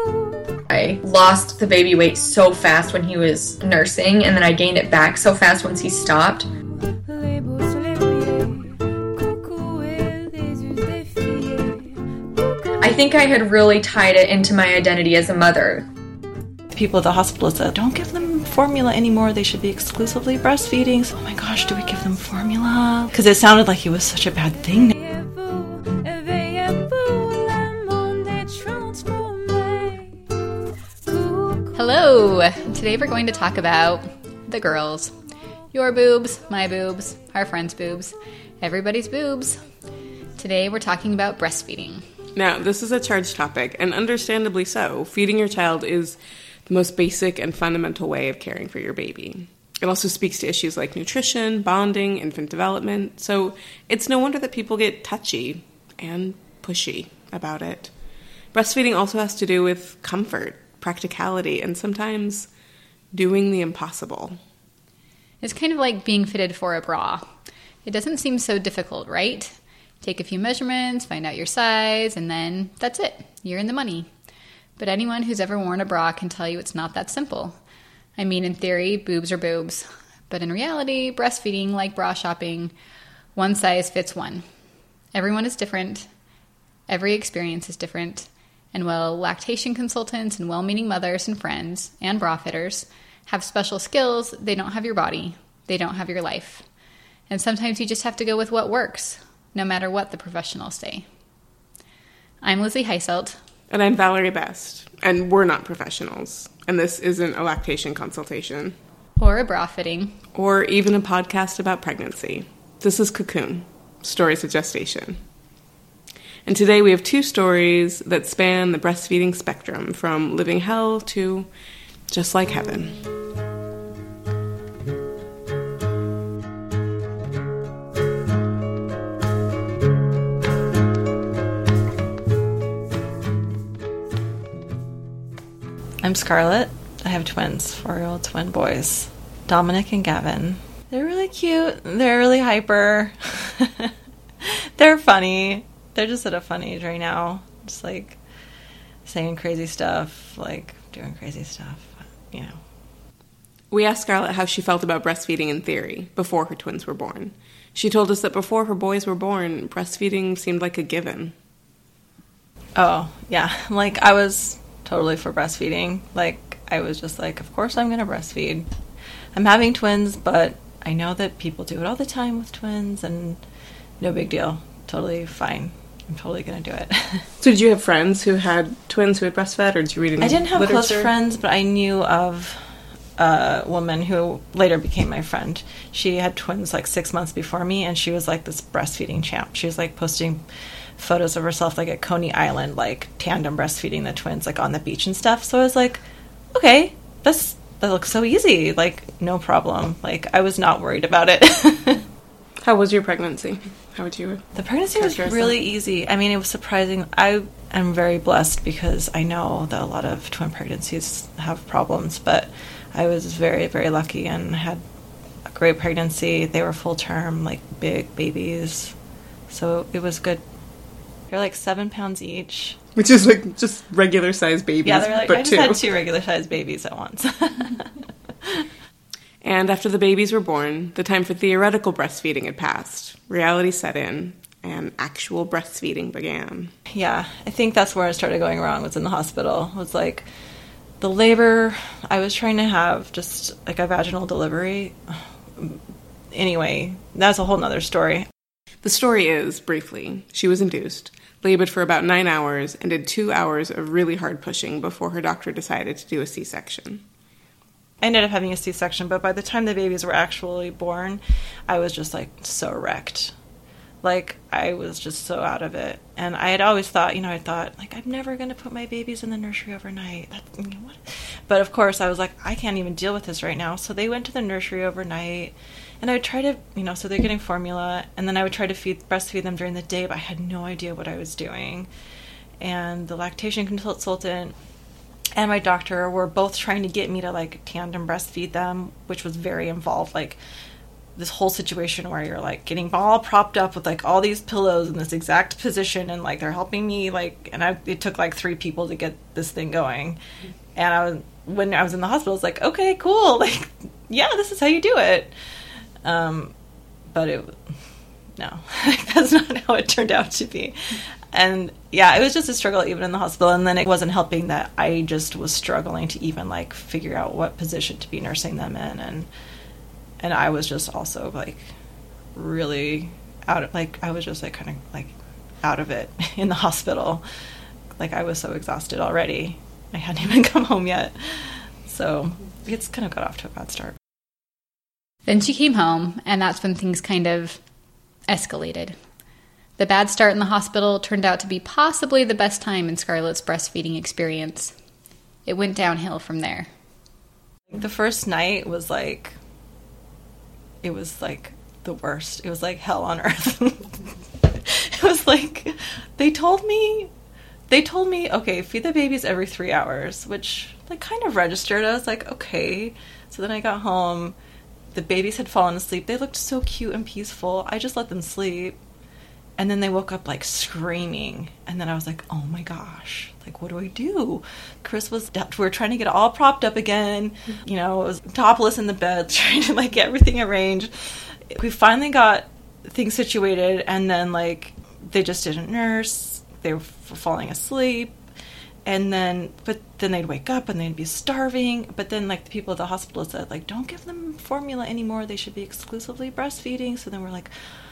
I lost the baby weight so fast when he was nursing, and then I gained it back so fast once he stopped. I think I had really tied it into my identity as a mother. The people at the hospital said, don't give them formula anymore. They should be exclusively breastfeeding. So, oh my gosh, do we give them formula? Because it sounded like it was such a bad thing. Hello! Today we're going to talk about the girls. Your boobs, my boobs, our friends' boobs, everybody's boobs. Today we're talking about breastfeeding. Now, this is a charged topic, and understandably so. Feeding your child is the most basic and fundamental way of caring for your baby. It also speaks to issues like nutrition, bonding, infant development, so it's no wonder that people get touchy and pushy about it. Breastfeeding also has to do with comfort, practicality, and sometimes doing the impossible. It's kind of like being fitted for a bra. It doesn't seem so difficult, right? Take a few measurements, find out your size, and then that's it. You're in the money. But anyone who's ever worn a bra can tell you it's not that simple. I mean, in theory, boobs are boobs. But in reality, breastfeeding, like bra shopping, one size fits one. Everyone is different, every experience is different. And while lactation consultants and well meaning mothers and friends and bra fitters have special skills, they don't have your body, they don't have your life. And sometimes you just have to go with what works, no matter what the professionals say. I'm Lizzie Heiselt. And I'm Valerie Best, and we're not professionals. And this isn't a lactation consultation. Or a bra fitting. Or even a podcast about pregnancy. This is Cocoon Stories of Gestation. And today we have two stories that span the breastfeeding spectrum from living hell to just like heaven. I'm Scarlett. I have twins, four year old twin boys, Dominic and Gavin. They're really cute. They're really hyper. They're funny. They're just at a fun age right now. Just like saying crazy stuff, like doing crazy stuff, you know. We asked Scarlett how she felt about breastfeeding in theory before her twins were born. She told us that before her boys were born, breastfeeding seemed like a given. Oh, yeah. Like, I was totally for breastfeeding. Like, I was just like, of course I'm going to breastfeed. I'm having twins, but I know that people do it all the time with twins, and no big deal. Totally fine. I'm totally going to do it. so, did you have friends who had twins who had breastfed, or did you read any I didn't have literature? close friends, but I knew of a woman who later became my friend. She had twins like six months before me, and she was like this breastfeeding champ. She was like posting photos of herself like at Coney Island, like tandem breastfeeding the twins, like on the beach and stuff. So I was like, okay, this that looks so easy, like no problem. Like I was not worried about it. How was your pregnancy? How would you? The pregnancy was really easy. I mean, it was surprising. I am very blessed because I know that a lot of twin pregnancies have problems, but I was very, very lucky and had a great pregnancy. They were full term, like big babies, so it was good. They're like seven pounds each, which is like just regular sized babies. Yeah, they're like but I just two. had two regular sized babies at once. And after the babies were born, the time for theoretical breastfeeding had passed. Reality set in, and actual breastfeeding began. Yeah, I think that's where I started going wrong. Was in the hospital. It was like the labor. I was trying to have just like a vaginal delivery. Anyway, that's a whole nother story. The story is, briefly, she was induced, labored for about nine hours, and did two hours of really hard pushing before her doctor decided to do a C section. I ended up having a C section, but by the time the babies were actually born, I was just like so wrecked. Like I was just so out of it, and I had always thought, you know, I thought like I'm never going to put my babies in the nursery overnight. That's, you know, what? But of course, I was like, I can't even deal with this right now. So they went to the nursery overnight, and I would try to, you know, so they're getting formula, and then I would try to feed breastfeed them during the day, but I had no idea what I was doing. And the lactation consultant and my doctor were both trying to get me to like tandem breastfeed them, which was very involved. Like this whole situation where you're like getting all propped up with like all these pillows in this exact position and like they're helping me like and I it took like three people to get this thing going and I was when I was in the hospital I was like okay cool like yeah this is how you do it um but it no that's not how it turned out to be and yeah it was just a struggle even in the hospital and then it wasn't helping that I just was struggling to even like figure out what position to be nursing them in and and I was just also like really out of like I was just like kind of like out of it in the hospital. Like I was so exhausted already. I hadn't even come home yet. So it's kind of got off to a bad start. Then she came home, and that's when things kind of escalated. The bad start in the hospital turned out to be possibly the best time in Scarlett's breastfeeding experience. It went downhill from there. The first night was like it was like the worst. It was like hell on earth. it was like they told me they told me, okay, feed the babies every three hours, which like kind of registered. I was like, okay. So then I got home. The babies had fallen asleep. They looked so cute and peaceful. I just let them sleep. And then they woke up like screaming. And then I was like, oh my gosh, like, what do I do? Chris was, we were trying to get all propped up again. You know, it was topless in the bed, trying to like get everything arranged. We finally got things situated. And then like, they just didn't nurse. They were falling asleep and then but then they'd wake up and they'd be starving. But then like the people at the hospital said like don't give them formula anymore. They should be exclusively breastfeeding. So then we're like